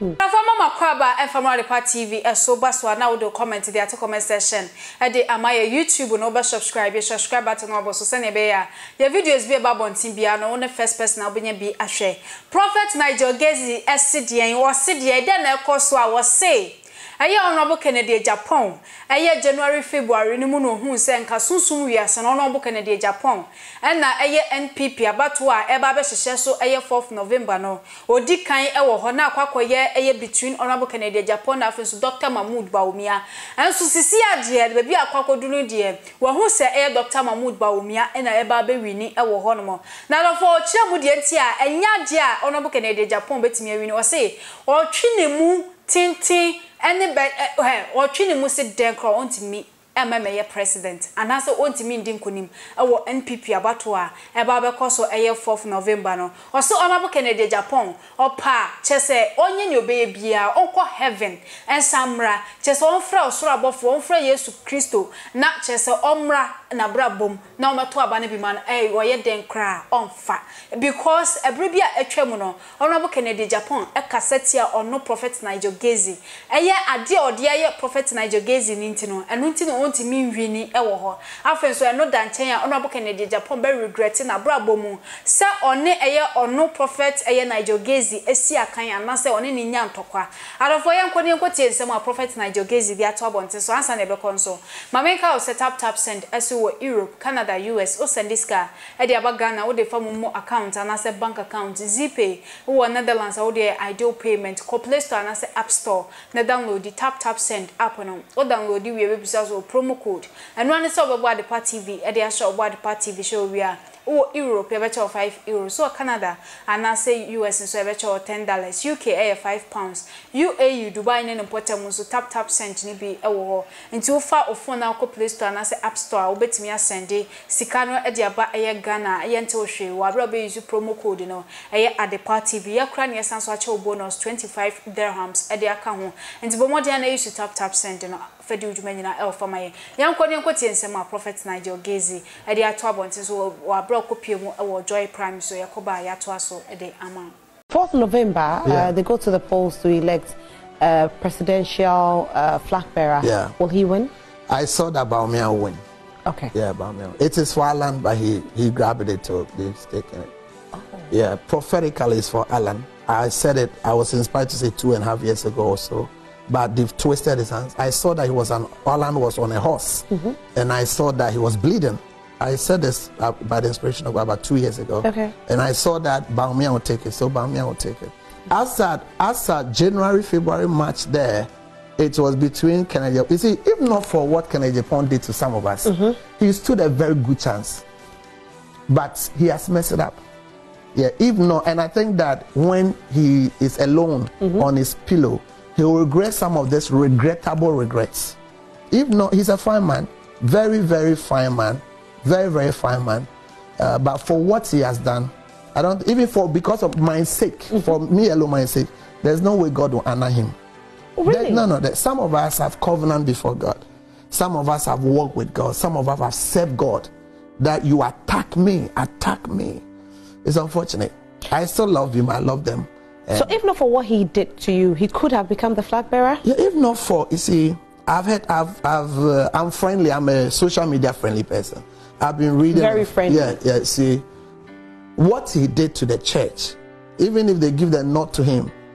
Mama Kwaba Efamra TV ẹ̀sọ́ bá so àná wòde comment di ato comment session. ẹ̀dẹ̀ àmà yẹ YouTube ní ọba subscribe yẹ subscribe button ọ̀bọ̀ so sẹ́ni ẹ̀bẹ̀ yà yẹ videos bí ẹ̀ bá bọ̀ ntí bíyà náà first person abẹ́nyẹ bi ahwẹ́ Prophet Nigel Gezi ẹ̀sì diẹ̀ wọ́n sì diẹ̀ dẹ́n ẹ̀kọ́ so à wọ́n. Ɛyɛ honorable kennedy japan ɛyɛ january february no mu na ohun sɛ nka sunsun wiase na honorable kennedy japan ɛna ɛyɛ npp abato a ɛba abɛhyehyɛ so ɛyɛ 4th november no. Odi kan ɛwɔ hɔ na akɔ akɔyɛ ɛyɛ between honorable kennedy japan na afei dr mahmood bawumia ɛnso sisi adeɛ baabi a akɔ akɔdu no deɛ wɔho sɛ ɛyɛ dr mahmood bawumia ɛna ɛba abɛwini ɛwɔ hɔ nom na adɔfo ɔkyerɛ mu deɛ nti a ɛnya adeɛ a honorable kennedy japan bɛtumi awini ɔse ɔtwe ne mu tenten ɛne bɛ ɛ ɛ ɔtwe ne mu si dɛn korɔ ɔntumi ɛmɛ mɛyɛ president. Anaasɛ ɔntumi ndi nkonim ɛwɔ npp abato a ɛba bɛkɔ so ɛyɛ 4th november no. Ɔsɛ ɔnabɔ kennedy japan ɔpa kyɛ sɛ ɔnyɛ ne ɔbɛyɛ biara ɔnkɔ heaven ɛnsa kyɛ sɛ ɔmfrɛ ɔsoro abɔfoɔ ɔmfrɛ yesu kristo na kyɛ sɛ ɔmmra n'abrabom na ɔmɛto aba no bi ma no ɛyɛ ɔyɛ dɛn koraa? Ɔmfa. Because ɛberɛ bi a atwa mu no ɔnabɔ kennedy japan ɛkasa tia ɔno prophet nigel gezi. Ɛyɛ adeɛ a ɔde ayɛ prophet nigel gezi ne nti no ɛno nti na ɔntumi nwini ɛwɔ hɔ. Afei nso ɛno da nkyɛn a ɔnabɔ kennedy japan bɛ regret n'abrabɔ mu. Sɛ ɔne ɛyɛ ɔno prophet ɛyɛ nigel gezi esi akan anaasɛ ɔne ne nya ntɔkwa. Adɔfoɔ yɛn nkɔ ne nkɔ tie nsɛm a prophet nigel gezi de ato abɔnten so. Ansa na ɛbɛkɔ nso maame nka ɔsɛ tap tap send ɛso wɔ europe canada us o send sika ɛde aba ghana wode fa mu mu account anaasɛ bank account. Zpay wowɔ netherlands a yɛ ideal payment. Kɔ play store anaasɛ app store. Na download tap tap send app no o download wie bɛbisa so promo code. Ɛno ane sɛ wobɛbɔ adepa tv ɛde ahyɛ ɔbɔ adepa tv hyɛ owie a wowɔ europe yɛbɛkyɛ wɔ 5 euros. So wɔ canada anaasɛ us nso yɛbɛkyɛ wɔ 10 dollars. Uk ɛyɛ 5 pounds. Uau dubai ne ne mpɔtam nso tap tap send no bi ɛwɔ hɔ nti wofa wo phone na wokɔ play store anaasɛ app store a wobɛtumi asɛnde sika no de aba ɛyɛ ghana ɛyɛ nte wo hwee wɔ aberɛ a wobɛyusu promo code no ɛyɛ adepa tv yɛkora ne yɛsan so akyɛ wo bonus 25 dirhams. De aka ho nti bɔ mmɔden a na ɛyusu tap tap send no fɛdi odwuma nyinaa ɛwɔ fam ayɛ yɛnkɔ ne nkɔ tie nsɛm a prophet nigel gaisie ɛde ato abɔnten so wɔ- wɔ aberɛ a ɔkɔpie mu ɛwɔ joy prime so yɛkɔ ba yɛatoa so de ama 4th November, Yeah. uh, they go to the polls to elect a presidential uh, flag bearer. Yeah. Will he win? I saw that Bawumia win. Okay. Yeah, Bawumia. It is for Alan, but he, he grabbed it to be taken it. Yeah, prophetically it's for Alan. I said it, I was inspired to say two and a half years ago or so. But they've twisted his hands. I saw that he was an Alan was on a horse, mm-hmm. and I saw that he was bleeding. I said this uh, by the inspiration of God about two years ago. Okay. And I saw that Bawumia will take it, so Bawumia will take it. As at, January, February, March there, it was between Kennedy. You see, if not for what Kennedy Agyapong did to some of us, mm-hmm. he stood a very good chance. But he has messed it up. Yeah, if not, and I think that when he is alone mm-hmm. on his pillow, he will regret some of this regrettable regrets. If not, he's a fine man, very, very fine man, very, very fine man. Uh, but for what he has done, I don't even for because of my sake, for me alone, my sake, there's no way God will honor him. Oh, really? There- no, no. there- some of us have covenant before God. Some of us have walked with God. Some of us have served God. That you attack me, attack me. It's unfortunate. I still love him. I love them. So if not for what he did to you, he could have become the flag bearer? Yeah, if not for you see, I've had, I've, I've, uh, I'm friendly. I'm a social media friendly person. I've been reading. Very friendly. Yeah, yeah. See, what he did to the church, even if they give the nod to him,